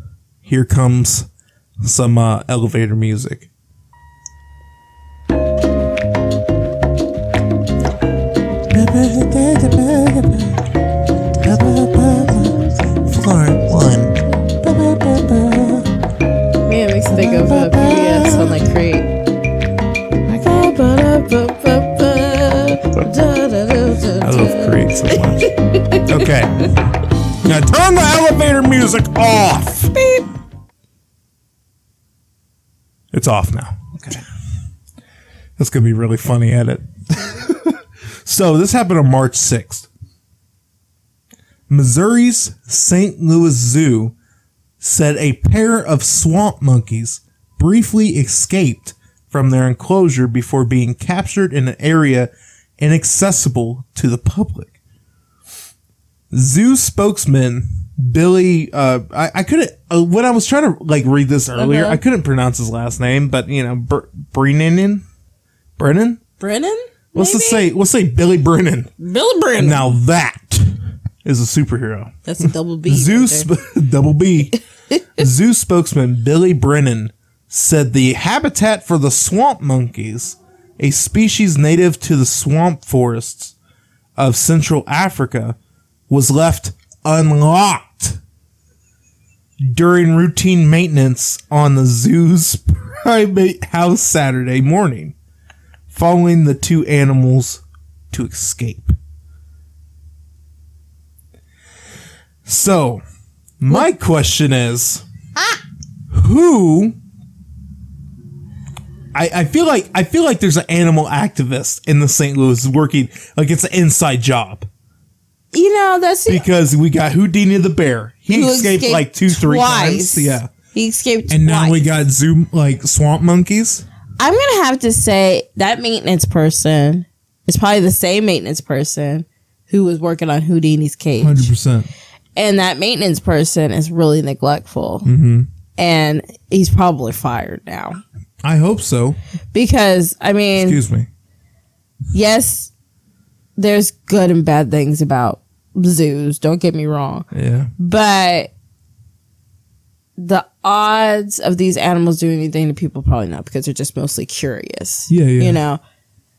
Here comes some uh, elevator music. Floor one. Yeah, it makes me think of uh, PBS on like Creek. I love Creed so much. okay. Now turn the elevator music off. It's off now. Okay. That's gonna be really funny edit. so this happened on March 6th. Missouri's St. Louis Zoo said a pair of swamp monkeys briefly escaped from their enclosure before being captured in an area inaccessible to the public. Zoo spokesman Billy, uh, I, I couldn't uh, when I was trying to like read this earlier, Uh-huh. I couldn't pronounce his last name, but you know, Br- Brennan, Brennan. Brennan? Let's just maybe? say let's say Billy Brennan. Bill Brennan. Now that is a superhero. That's a double B. Zeus right double B. Zoo spokesman Billy Brennan said the habitat for the swamp monkeys, a species native to the swamp forests of Central Africa, was left unlocked during routine maintenance on the zoo's primate house Saturday morning, following the two animals to escape. So, my question is, who? I, I feel like I feel like there's an animal activist in the St. Louis working like it's an inside job there. You know, that's the- because we got Houdini the bear. He, who escaped, like two, three times. Yeah, He escaped and now we twice. got zoo like swamp monkeys. I'm gonna have to say that maintenance person is probably the same maintenance person who was working on Houdini's cage. percent. and that maintenance person is really neglectful mm-hmm. and he's probably fired now I hope so. because i mean Excuse me. yes there's good and bad things about zoos don't get me wrong Yeah, but the odds of these animals doing anything to people probably not because they're just mostly curious Yeah, yeah. you know